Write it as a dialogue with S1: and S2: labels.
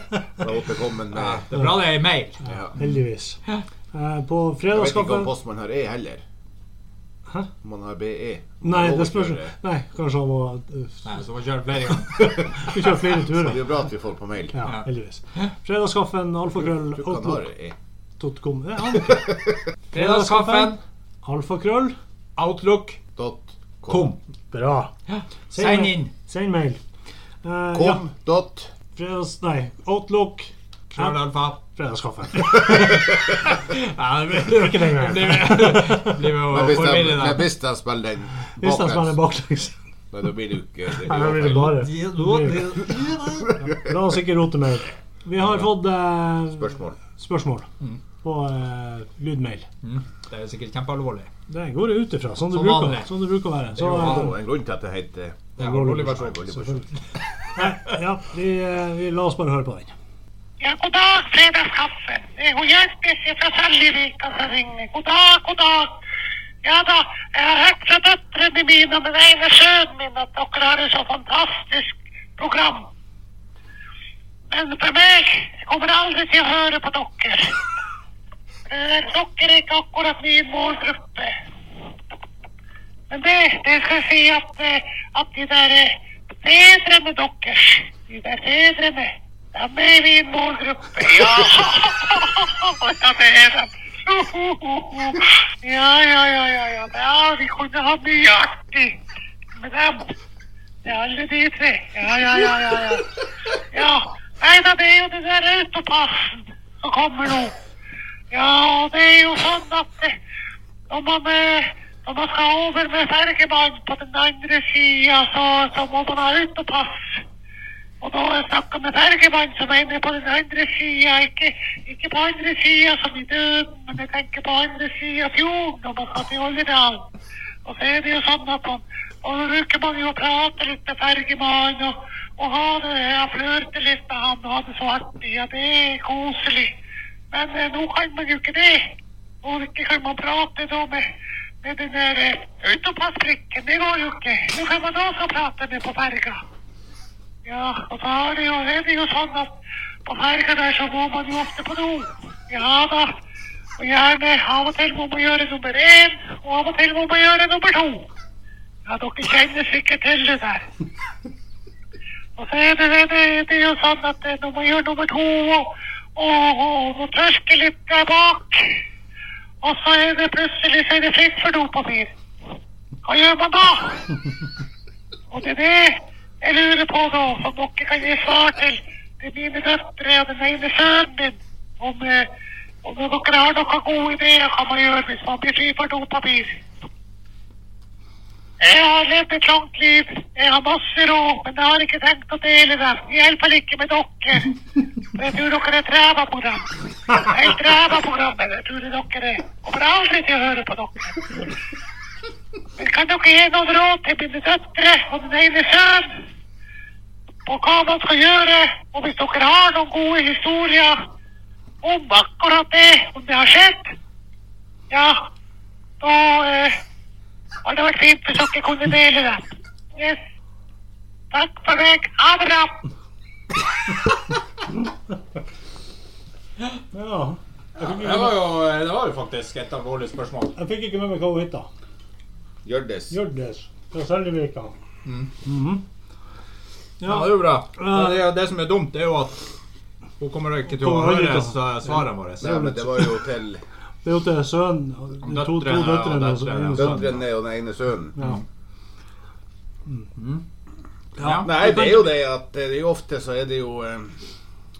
S1: Fra återkommen med
S2: Det er bra det er mail.
S1: ja.
S3: Heldigvis. Eh, på
S1: Jeg vet ikke om
S3: fredagskaffe
S1: postmann har E heller.
S3: Hæ?
S1: Om han har BE.
S3: Nei, det spørs
S1: Overfører.
S3: Nei, kanskje han må eh,
S2: Nei, så får kjøre flere ganger.
S3: Vi kjører flere
S1: Det er
S3: turer.
S1: jo bra at vi får på mail.
S3: Ja,
S2: Ja.
S3: heldigvis. Fredagskaffen alfakrøll
S1: Tror ikke han har
S3: outlook
S1: E.
S3: dot com. Ja, han-
S2: Fredagskaffen,
S3: Alfakrøll.
S2: Outlook,
S1: Dot
S2: kom.
S1: com.
S3: Bra.
S2: Send inn.
S3: Send mail. Eh, ja,
S1: Kom. Dot.
S3: fredags... Nei, Outlook.
S2: Krøllalfa.
S3: Fredagskaffen.
S2: Nei, det blir
S3: Ikke den gangen.
S2: blir vi- blir vi
S1: Men
S2: å
S1: hvis de-
S2: forvirre
S1: men
S2: deg.
S1: hvis de spiller den
S3: Hvis de spiller
S1: baklengs,
S3: baklengs.
S1: nei, da blir det jo ikke det
S3: Nei, da blir
S1: blir
S3: det
S1: jo feil.
S3: bare La oss ikke rote mer. Vi har fått eh,
S1: Spørsmål.
S3: spørsmål
S2: Mm.
S3: på eh, lydmail.
S2: Det er sikkert kjempealvorlig.
S3: Det går jeg ut ifra. Sånn det
S2: Som
S3: bruker
S2: vanlig.
S3: sånn det bruker å være. Så,
S1: Det er
S3: eh,
S1: jo en grunn til at det heter
S2: Det er
S3: går
S2: alvorlig
S3: over.
S2: versjon.
S1: Veldig morsomt.
S3: selvfølgelig. Nei, ja, vi, eh, vi la oss bare høre på den.
S4: Ja, god dag, fredagskaffen. Det er hun Hjelmnes fra Seljevika som ringer. God dag, god dag. Ja da, jeg har hørt fra døtrene mine og den ene sønnen min at dere har et så fantastisk program. Men for meg, jeg kommer aldri til å høre på dere. Eh, Dere er ikke akkurat min målgruppe. Men det, det skal jeg si at, eh, at de der eh, fedrene deres, de der fedrene, de er med i min målgruppe. Ja, ja det er de. Ja, ja, ja, ja, ja. ja vi kunne ha mye artig med dem. Ja, alle de tre. Ja, ja, ja, ja. ja. ja. Nei da, det er jo den der autopassen som kommer nå. Ja, og det er jo sånn at eh, når man, eh, når man skal over med fergemann på den andre sida, så, så må man ha autopass. Og da har jeg snakka med fergemann som er inne på den andre sida, ikke, ikke på andre sida som i døden, men jeg tenker på andre sida av fjorden når man skal til Olderdalen. Og så er det jo sånn at man og da bruker man jo å prate litt med fergemannen og, og ha det, ja, flørte litt med han og ha det så artig. Ja, det er koselig. Men eh, nå kan man jo ikke det. Og ikke kan man prate da med, med den der eh, autopassbrikken. Det går jo ikke. Nå kan man også prate med på ferga. Ja, og da er det jo, er det jo sånn at på ferga der så må man jo ofte på do. Ja da. Og gjerne av og til må man gjøre nummer én, og av og til må man gjøre nummer to. Ja, dere kjenner sikkert til det der. Og så er det, det, det, det er jo sånn at eh, når man gjør nummer to og, og, og, og tørker litt der bak, og så er det plutselig så er det fritt for dopapir. Hva gjør man da? Og det er det jeg lurer på nå, som dere kan gi svar til. Det er mine døtre og den ene sønnen min. Om, eh, om dere har noen gode ideer hva man gjør hvis man blir fri for dopapir. Jeg har levd et langt liv. Jeg har masse råd, men jeg har ikke tenkt å dele det. I alle fall ikke med dere. For jeg tror dere er træva på dem. Helt ræva på dem, men jeg tror dere er. Kommer aldri til å høre på dere. Men kan dere gi noen råd til mine døtre og den ene sønn på hva man skal gjøre? Og hvis dere har noen gode historier om akkurat det, om det har skjedd, ja, da eh, hadde det vært fint hvis dere kunne dele det. Yes. Takk for meg. Ha det bra.
S3: Ja, jeg fikk,
S2: Det
S3: ikke,
S2: var jo, eh, det var jo faktisk et alvorlig spørsmål.
S3: jeg fikk ikke med meg hva hun het. da.
S1: Hjørdis.
S3: Hjørdis fra Seljevika. Mhm.
S2: Mm. Ja, det
S3: Ja,
S2: er jo bra. Det, er jo det som er dumt, det er jo at hun kommer ikke til å
S3: Hun kommer
S2: høre
S3: ikke til å-
S2: s- svarene våre.
S1: Nei, men det var jo til
S3: det er jo til sønnen de to, to
S2: Døtrene, ja,
S3: døtrene. og så-
S2: døtrene, ja.
S3: en sønn.
S1: døtrene og den ene sønnen.
S3: Ja.
S2: Ja,
S1: Nei, det er jo det at eh, det er jo ofte så er det jo eh,